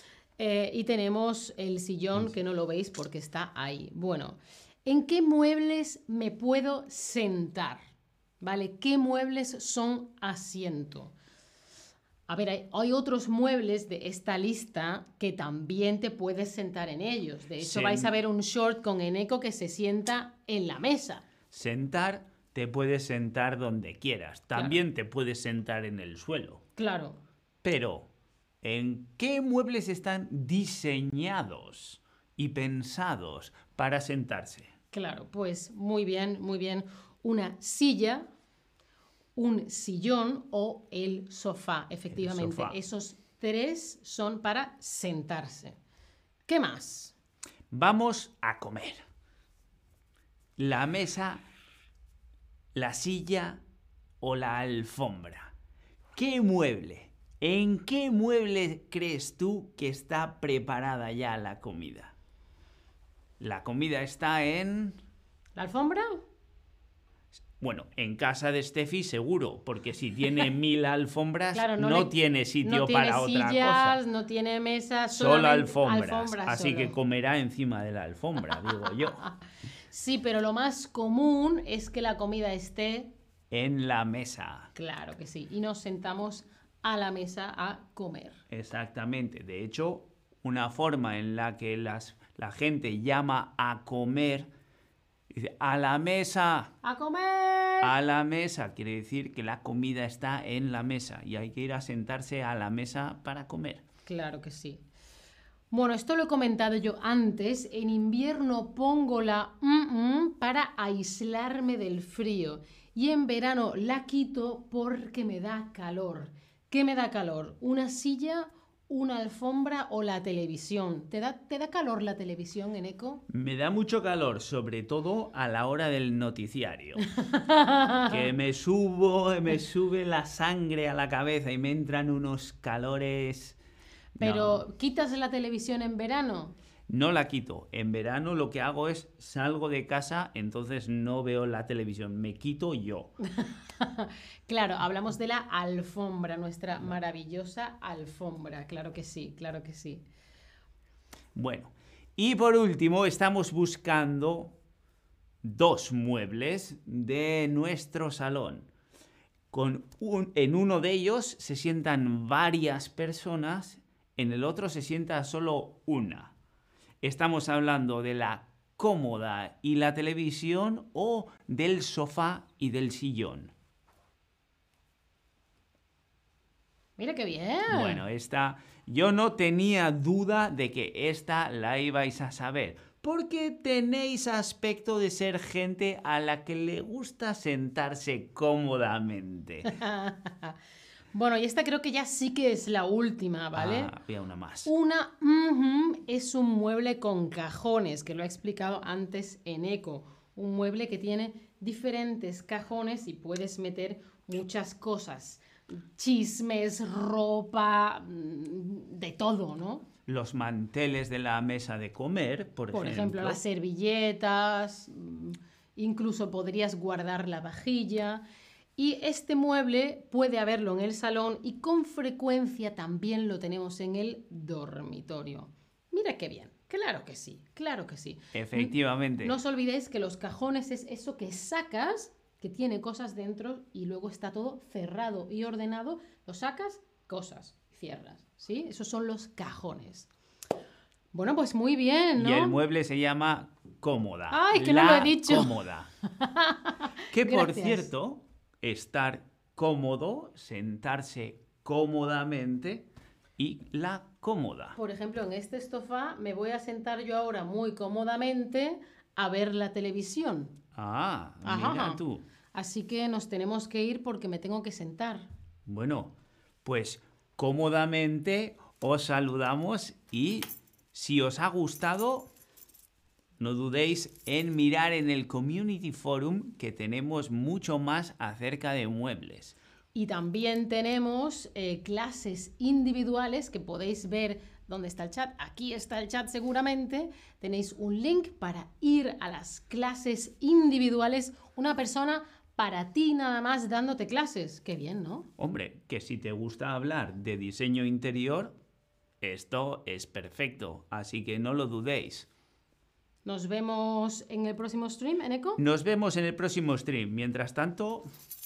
Eh, y tenemos el sillón, que no lo veis porque está ahí. Bueno, ¿en qué muebles me puedo sentar? ¿Vale? ¿Qué muebles son asiento? A ver, hay, hay otros muebles de esta lista que también te puedes sentar en ellos. De hecho, Sen- vais a ver un short con Eneco que se sienta en la mesa. Sentar, te puedes sentar donde quieras. También te puedes sentar en el suelo. Claro, Pero, ¿en qué muebles están diseñados y pensados para sentarse? Claro, pues muy bien, muy bien. Una silla, un sillón o el sofá, efectivamente. sofá. Esos tres son para sentarse. ¿Qué más? Vamos a comer. La mesa, la silla o la alfombra. ¿Qué mueble? ¿En qué mueble crees tú que está preparada ya la comida? La comida está en... ¿La alfombra? Bueno, en casa de Steffi seguro, porque si tiene mil alfombras Claro, no, no le- tiene sitio no tiene para otra cosa. no tiene mesas, Solo alfombras. alfombras así solo. que comerá encima de la alfombra, digo yo. Sí, pero lo más común es que la comida esté, En la mesa. claro que sí, y nos sentamos a la mesa a comer. Exactamente. De hecho, una forma en la que las, la gente llama a comer, dice, a la mesa, ¡A comer! a la mesa, quiere decir que la comida está en la mesa y hay que ir a sentarse a la mesa para comer. Claro que sí. Bueno, esto lo he comentado yo antes. En invierno pongo la mm, mm para aislarme del frío. Y en verano la quito porque me da calor. ¿Qué me da calor? ¿Una silla, una alfombra o la televisión? ¿Te da, te da calor la televisión, Eneco? Me da mucho calor, sobre todo a la hora del noticiario. que me subo, me sube la sangre a la cabeza y me entran unos calores. Pero ¿quitas la televisión en verano? No la quito. En verano lo que hago es salgo de casa, entonces no veo la televisión, me quito yo. Claro, hablamos de la alfombra, nuestra maravillosa alfombra. Claro que sí, claro que sí. Bueno, y por último estamos buscando dos muebles de nuestro salón. Con un- en uno de ellos se sientan varias personas, en el otro se sienta solo una. Estamos hablando de la cómoda y la televisión o del sofá y del sillón. Mira qué bien. Bueno, esta yo no tenía duda de que esta la ibais a saber, porque tenéis aspecto de ser gente a la que le gusta sentarse cómodamente. Bueno, y esta creo que ya sí que es la última, ¿vale? Ah, había una más. Una es un mueble con cajones, que lo he explicado antes en Eco. Un mueble que tiene diferentes cajones y puedes meter muchas cosas. chismes, ropa, mm, de todo, ¿no? Los manteles de la mesa de comer, por, Por ejemplo, ejemplo. las servilletas, mm, incluso podrías guardar la vajilla. Y este mueble puede haberlo en el salón y con frecuencia también lo tenemos en el dormitorio. Mira qué bien. Claro que sí, claro que sí. Efectivamente. No os olvidéis que los cajones es eso que sacas, que tiene cosas dentro y luego está todo cerrado y ordenado. Lo sacas, cosas, cierras. ¿Sí? Esos son los cajones. Bueno, pues muy bien, ¿no? Y el mueble se llama cómoda. Ay, que no lo La he dicho. Cómoda. que por Gracias. cierto, estar cómodo, sentarse cómodamente y la cómoda. Por ejemplo, en este sofá me voy a sentar yo ahora muy cómodamente a ver la televisión. Ah, Ajá. mira tú. Así que nos tenemos que ir porque me tengo que sentar. Bueno, pues cómodamente os saludamos y si os ha gustado, no dudéis en mirar en el Community Forum que tenemos mucho más acerca de muebles. Y también tenemos eh, clases individuales que podéis ver dónde está el chat. Aquí está el chat seguramente. Tenéis un link para ir a las clases individuales. Una persona para ti nada más dándote clases. Qué bien, ¿no? Hombre, que si te gusta hablar de diseño interior, esto es perfecto, así que no lo dudéis. Nos vemos en el próximo stream, Eneco. Nos vemos en el próximo stream. Mientras tanto,